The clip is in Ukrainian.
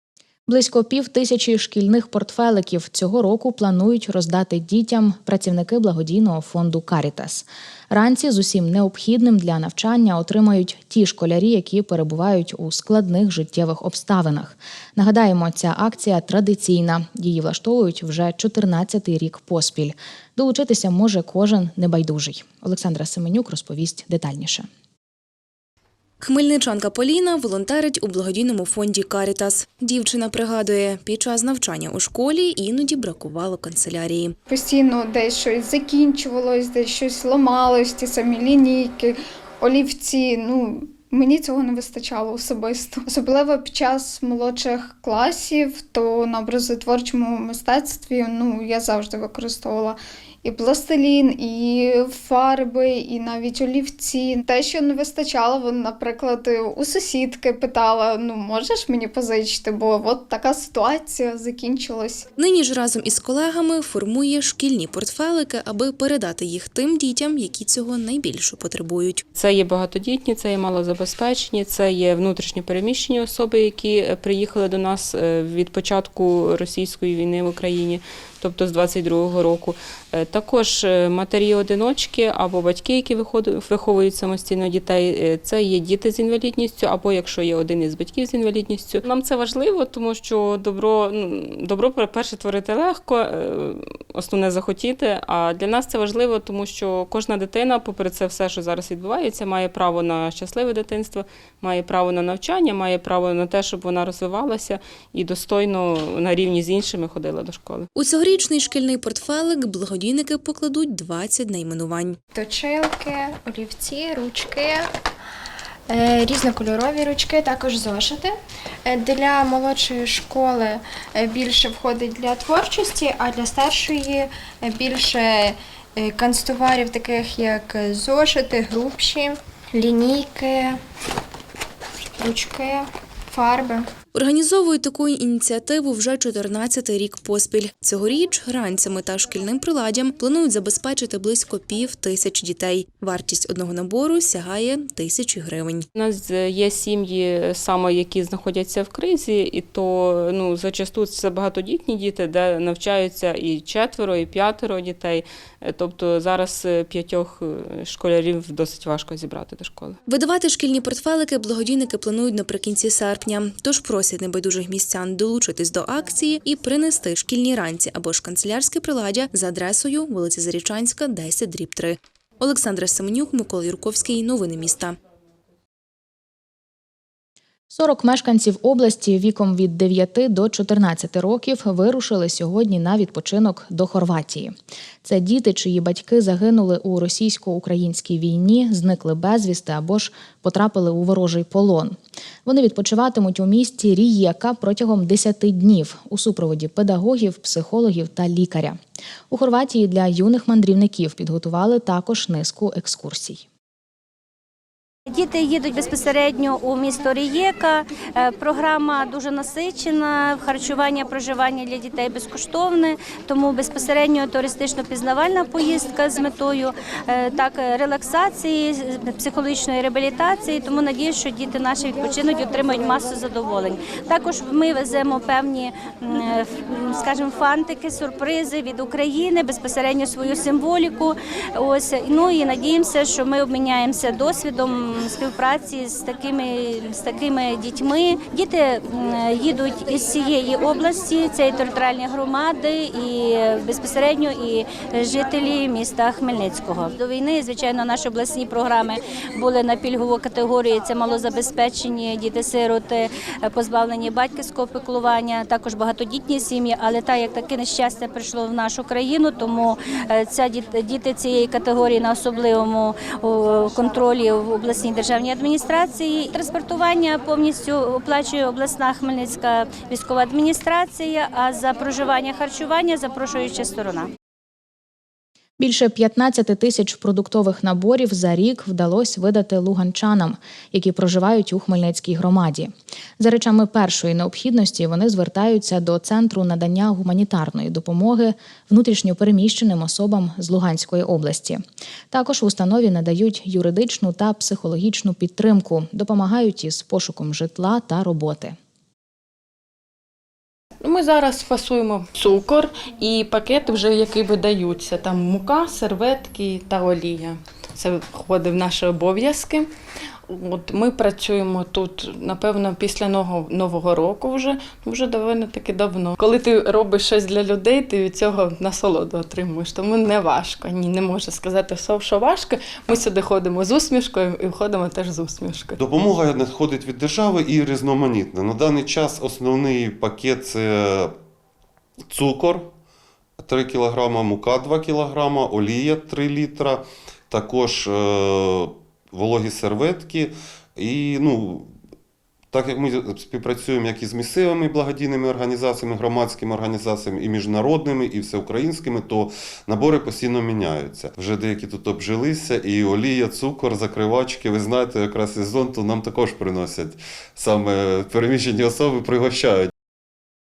Близько пів тисячі шкільних портфеликів цього року планують роздати дітям працівники благодійного фонду Карітас. Ранці з усім необхідним для навчання отримають ті школярі, які перебувають у складних життєвих обставинах. Нагадаємо, ця акція традиційна. Її влаштовують вже 14-й рік поспіль. Долучитися може кожен небайдужий. Олександра Семенюк розповість детальніше. Хмельничанка Поліна волонтерить у благодійному фонді Карітас. Дівчина пригадує, під час навчання у школі іноді бракувало канцелярії. Постійно десь щось закінчувалось, десь щось ламалось, ті самі лінійки, олівці. Ну мені цього не вистачало особисто. Особливо під час молодших класів, то на образотворчому мистецтві ну я завжди використовувала. І пластилін, і фарби, і навіть олівці. Те, що не вистачало, вон, наприклад, у сусідки питала: ну можеш мені позичити, бо от така ситуація закінчилась. Нині ж разом із колегами формує шкільні портфелики, аби передати їх тим дітям, які цього найбільше потребують. Це є багатодітні, це є малозабезпечені, це є внутрішньо переміщені особи, які е, приїхали до нас е, від початку російської війни в Україні, тобто з 22-го року. Е, Також е, матері-одиночки або батьки, які виховують самостійно дітей, е, це є діти з інвалідністю, або якщо є один із батьків з інвалідністю. Нам це важливо, тому що добро, ну, добро перше творити легко, основне захотіти. А для нас це важливо, тому що кожна дитина, попри це все, що зараз відбувається, має право на щасливе дитинство, має право на навчання, має право на те, щоб вона розвивалася і достойно на рівні з іншими ходила до школи. У цьогорічний шкільний портфелик благодійники покладуть 20 найменувань. точилки, олівці, ручки, е, різнокольорові ручки, також зошити. Е, Для молодшої школи е, більше входить для творчості, а для старшої більше канцтоварів, таких як зошити, грубші, лінійки, ручки, фарби. Організовують таку ініціативу вже 14-й рік поспіль. Цьогоріч гранцями та шкільним приладдям планують забезпечити близько пів тисяч дітей. Вартість одного набору сягає тисячі гривень. У нас є сім'ї саме, які знаходяться в кризі, і то ну зачасту це багатодітні діти, де навчаються і четверо, і п'ятеро дітей. Тобто зараз е, п'ятьох е, школярів досить важко зібрати до школи. Видавати шкільні портфелики благодійники планують наприкінці серпня. Тож просять небайдужих містян долучитись до акції і принести шкільні ранці або ж канцелярське приладдя за адресою вулиця Зарічанська, 10 дріб 3. Олександра Семенюк, Микола Юрковський. Новини міста. 40 мешканців області віком від 9 до 14 років вирушили сьогодні на відпочинок до Хорватії. Це діти, чиї батьки загинули у російсько-українській війні, зникли безвісти або ж потрапили у ворожий полон. Вони відпочиватимуть у місті Рієка протягом 10 днів у супроводі педагогів, психологів та лікаря. У Хорватії для юних мандрівників підготували також низку екскурсій. Діти їдуть безпосередньо у місто Рієка. Е, Програма дуже насичена. Харчування, проживання для дітей безкоштовне, тому безпосередньо туристично-пізнавальна поїздка з метою е, так релаксації, психологічної реабілітації. Тому надіюсь, що діти наші відпочинуть, отримають масу задоволень. Також ми веземо певні, е, скажімо, фантики, сюрпризи від України, безпосередньо свою символіку. Ось ну і надіємося, що ми обміняємося досвідом співпраці з такими з такими дітьми. Діти їдуть із цієї області, цієї територіальні громади, і безпосередньо і жителі міста Хмельницького. До війни, звичайно, наші обласні програми були на пільгову категорію. Це малозабезпечені діти-сироти, позбавлені батьківського піклування, також багатодітні сім'ї. Але так як таке нещастя прийшло в нашу країну, тому е, ця діт- діти цієї категорії на особливому контролі в обласній державній адміністрації. Транспортування повністю оплачує обласна Хмельницька військова адміністрація. А за проживання харчування запрошуюча сторона. Більше 15 тисяч продуктових наборів за рік вдалося видати луганчанам, які проживають у Хмельницькій громаді. За речами першої необхідності вони звертаються до центру надання гуманітарної допомоги внутрішньопереміщеним особам з Луганської області. Також в установі надають юридичну та психологічну підтримку, допомагають із пошуком житла та роботи. Ми зараз фасуємо цукор і пакети, вже які видаються. Там мука, серветки та олія. Це входить в наші обов'язки. От ми працюємо тут, напевно, після нового, року вже, вже доволі таки давно. Коли ти робиш щось для людей, ти від цього насолоду отримуєш. Тому не важко. Ні, не можу сказати, що важко. Ми сюди ходимо з усмішкою і входимо теж з усмішкою. Допомога надходить від держави і різноманітна. На даний час основний пакет це цукор 3 кг, мука 2 кг, олія 3 літра, також е, вологі серветки. І ну, так як ми співпрацюємо як із місцевими благодійними організаціями, громадськими організаціями, і міжнародними, і всеукраїнськими, то набори постійно міняються. Вже деякі тут обжилися, і олія, цукор, закривачки. Ви знаєте, якраз сезон, то нам також приносять саме переміщені особи, пригощають.